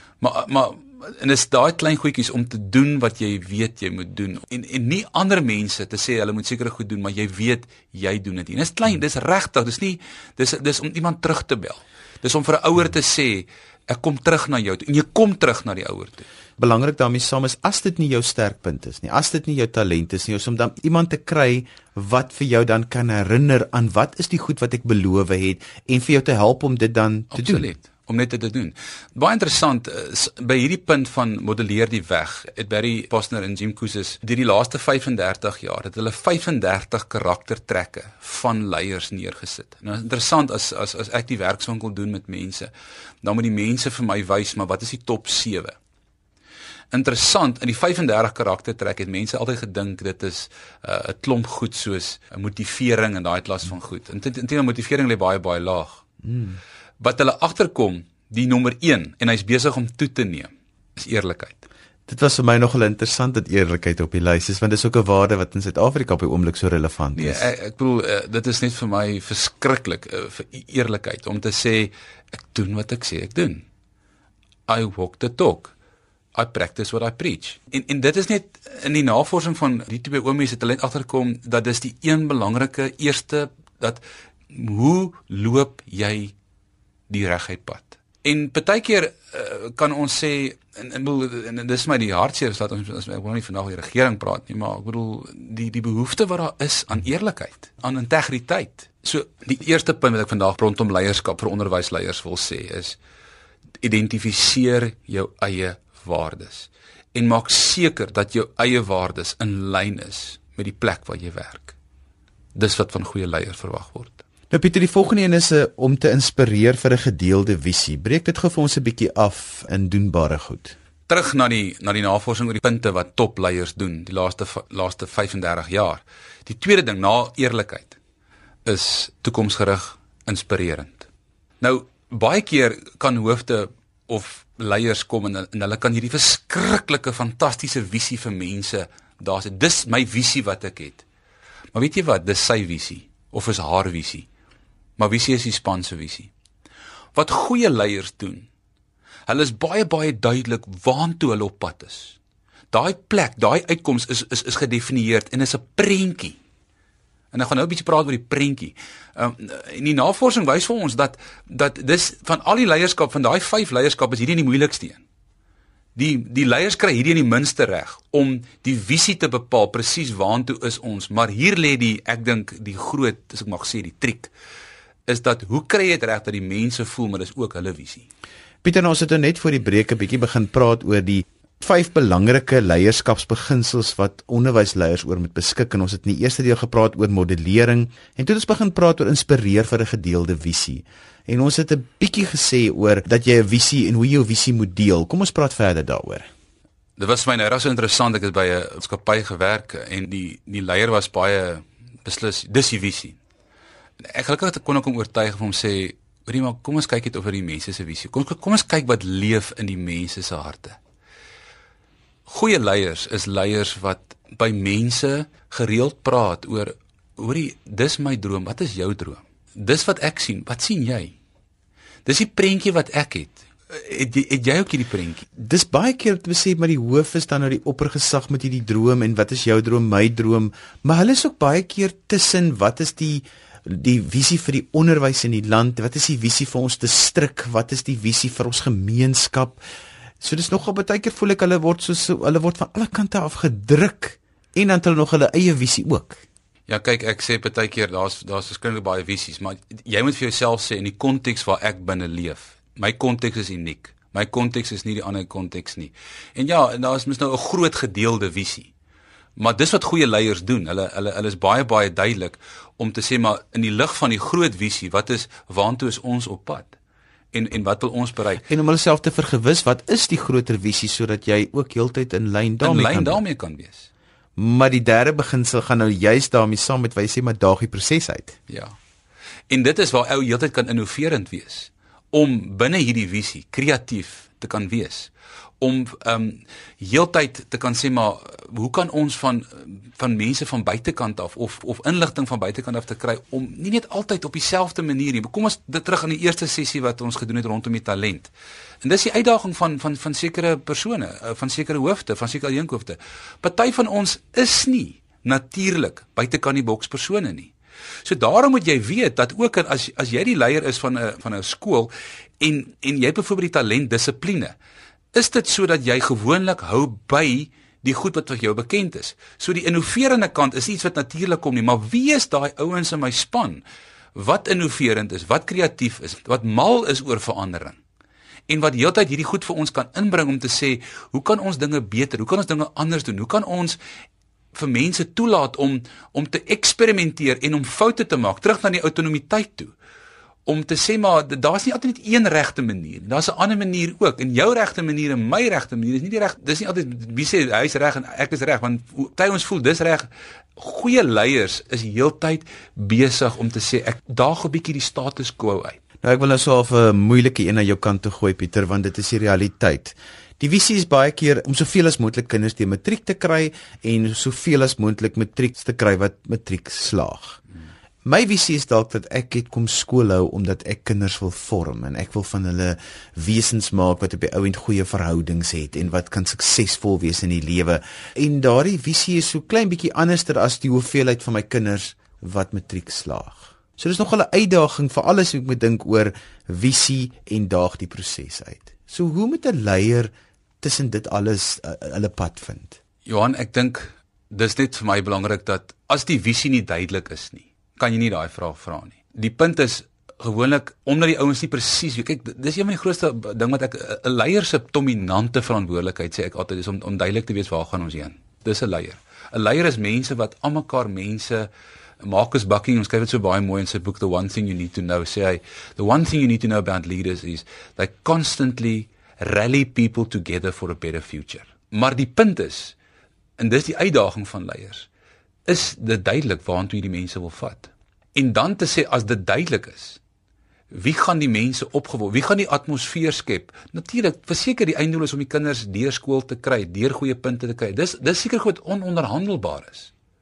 Maar maar en is daai klein goedjies om te doen wat jy weet jy moet doen en en nie ander mense te sê hulle moet seker goed doen maar jy weet jy doen dit nie. Dis klein, dis regtig, dis nie dis dis om iemand terug te bel. Dis om vir 'n ouer te sê ek kom terug na jou toe en jy kom terug na die ouer toe belangrik daarmee saam is as dit nie jou sterkpunt is nie, as dit nie jou talent is nie, om dan iemand te kry wat vir jou dan kan herinner aan wat is die goed wat ek beloof het en vir jou te help om dit dan te Absoluut. doen om net dit te doen. Baie interessant is by hierdie punt van modelleer die weg. Het Barry Posner en Jim Kouzes deur die laaste 35 jaar het hulle 35 karaktertrekke van leiers neergesit. Nou interessant as as as ek die werkswinkel doen met mense, dan moet die mense vir my wys maar wat is die top 7? Interessant, in die 35 karaktertrek het mense altyd gedink dit is uh, 'n uh, klomp goed soos 'n motivering en daai klas van goed. Intendeel motivering lê baie baie laag. Mm. Wat hulle agterkom, die nommer 1 en hy's besig om toe te neem, is eerlikheid. Dit was vir my nogal interessant dat eerlikheid op die lys is want dit is ook 'n waarde wat in Suid-Afrika op die oomblik so relevant nee, is. Nee, ek, ek bedoel uh, dit is net vir my verskriklik uh, vir e-, eerlikheid om te sê ek doen wat ek sê ek doen. I walk the talk. I practice what I preach. En en dit is net in die navorsing van die twee oomies het hulle agterkom dat dis die een belangrike eerste dat hoe loop jy die reguit pad? En baie keer uh, kan ons sê en en, en, en dis my die hartseer is dat ons as ek wil nie vandag oor die regering praat nie, maar ek bedoel die die behoefte wat daar is aan eerlikheid, aan integriteit. So die eerste punt wat ek vandag rondom leierskap vir onderwysleiers wil sê is identifiseer jou eie waardes en maak seker dat jou eie waardes in lyn is met die plek waar jy werk. Dis wat van goeie leiers verwag word. Nou Pieter, die volgende een is eh, om te inspireer vir 'n gedeelde visie. Breek dit gou vir ons 'n bietjie af in doenbare goed. Terug na die na die navorsing oor die punte wat topleiers doen die laaste laaste 35 jaar. Die tweede ding na eerlikheid is toekomsgerig inspirerend. Nou baie keer kan hoofde of leiers kom en, en hulle kan hierdie verskriklike fantastiese visie vir mense daar sê dis my visie wat ek het. Maar weet jy wat, dis sy visie of is haar visie. Maar visie is die span se visie. Wat goeie leiers doen, hulle is baie baie duidelik waantoe hulle op pad is. Daai plek, daai uitkoms is is is gedefinieer en is 'n prentjie. En ek gaan nou 'n bietjie praat oor die prentjie. Ehm um, en die navorsing wys vir ons dat dat dis van al die leierskap van daai 5 leierskap is hierdie die moeilikste een. Die die leiers kry hierdie in die minste reg om die visie te bepaal presies waantoe is ons, maar hier lê die ek dink die groot, as ek mag sê, die triek is dat hoe kry jy dit reg dat die mense voel maar dis ook hulle visie. Pieter, nou ons het nou net voor die breek 'n bietjie begin praat oor die vyf belangrike leierskapsbeginsels wat onderwysleiers oor moet beskik en ons het in die eerste deel gepraat oor modellering en toe het ons begin praat oor inspireer vir 'n gedeelde visie. En ons het 'n bietjie gesê oor dat jy 'n visie en hoe jy jou visie moet deel. Kom ons praat verder daaroor. Dit was my nou so interessant ek het by 'n skapy gewerk en die die leier was baie beslis dis die visie. Ek gelukkig kon ek hom oortuig om sê, "Weet jy maar, kom ons kyk net oor die mense se visie. Kom kom ons kyk wat leef in die mense se harte." Goeie leiers is leiers wat by mense gereeld praat oor hoorie, dis my droom, wat is jou droom? Dis wat ek sien, wat sien jy? Dis die prentjie wat ek het. Het het jy ook hierdie prentjie? Dis baie keer te sê maar die hoof is dan nou die oppergesag met hierdie droom en wat is jou droom, my droom, maar hulle is ook baie keer tussen wat is die die visie vir die onderwys in die land, wat is die visie vir ons distrik, wat is die visie vir ons gemeenskap? So dis nogal baie keer voel ek hulle word so, hulle word van alle kante af gedruk en dan hulle nog hulle eie visie ook. Ja kyk ek sê baie keer daar's daar's verskeie baie visies, maar jy moet vir jouself sê in die konteks waar ek binne leef. My konteks is uniek. My konteks is nie die ander konteks nie. En ja, daar is mos nou 'n groot gedeelde visie. Maar dis wat goeie leiers doen. Hulle hulle hulle is baie baie duidelik om te sê maar in die lig van die groot visie, wat is waantoe is ons op pad? En en wat wil ons bereik? En om hulself te vergewis, wat is die groter visie sodat jy ook heeltyd in lyn daarmee kan In lyn daarmee kan wees. Maar die derde beginsel gaan nou juist daarmee saam met wat jy sê maar daag die proses uit. Ja. En dit is waar ou heeltyd kan innoverend wees om binne hierdie visie kreatief te kan wees om ehm um, heeltyd te kan sê maar hoe kan ons van van mense van buitekant af of of inligting van buitekant af te kry om nie net altyd op dieselfde manier nie. Kom ons dit terug aan die eerste sessie wat ons gedoen het rondom die talent. En dis die uitdaging van van van sekere persone, eh, van sekere hoofde, van sekere alleenhoofde. Party van ons is nie natuurlik buitekant die boks persone nie. So daarom moet jy weet dat ook as as jy die leier is van 'n van 'n skool en en jy het byvoorbeeld die talent dissipline is dit sodat jy gewoonlik hou by die goed wat vir jou bekend is. So die innoverende kant is iets wat natuurlik kom nie, maar wie is daai ouens in my span wat innoverend is, wat kreatief is, wat mal is oor verandering? En wat heeltyd hierdie goed vir ons kan inbring om te sê, hoe kan ons dinge beter? Hoe kan ons dinge anders doen? Hoe kan ons vir mense toelaat om om te eksperimenteer en om foute te maak, terug na die autonomiteit toe? Om te sê maar daar's nie altyd net een regte manier. Daar's 'n ander manier ook. En jou regte manier en my regte manier is nie die reg. Dis nie altyd wie sê hy's reg en ek is reg want party ons voel dis reg. Goeie leiers is heeltyd besig om te sê ek daag 'n bietjie die status quo uit. Nou ek wil nou so 'n moeilike een na jou kant toe gooi Pieter want dit is die realiteit. Die visie is baie keer om soveel as moontlik kinders te matriek te kry en soveel as moontlik matriek te kry wat matriek slaag. My visie is dalk dat ek het kom skool hou omdat ek kinders wil vorm en ek wil van hulle wesens maak wat op die ou end goeie verhoudings het en wat kan suksesvol wees in die lewe. En daardie visie is so klein bietjie anderster as die hoeveelheid van my kinders wat matriek slaag. So dis nog 'n uitdaging vir alles wat ek moet dink oor visie en daag die proses uit. So hoe moet 'n leier tussen dit alles uh, hulle pad vind? Johan, ek dink dis net vir my belangrik dat as die visie nie duidelik is nie, kan jy nie daai vraag vra nie. Die punt is gewoonlik omdat die ouens nie presies weet kyk dis een van die grootste ding wat ek 'n leier se dominante verantwoordelikheid sê ek altyd is om om duidelik te weet waar gaan ons heen. Dis 'n leier. 'n Leier is mense wat almekaar mense Marcus Buckingham skryf dit so baie mooi in sy boek The One Thing You Need to Know sê hy the one thing you need to know about leaders is they constantly rally people together for a better future. Maar die punt is en dis die uitdaging van leiers is dit duidelik waartoe jy die mense wil vat. En dan te sê as dit duidelik is, wie gaan die mense opgewol? Wie gaan die atmosfeer skep? Natuurlik, verseker die einddoel is om die kinders deur skool te kry, deur goeie punte te kry. Dis dis seker goed ononderhandelbaar is.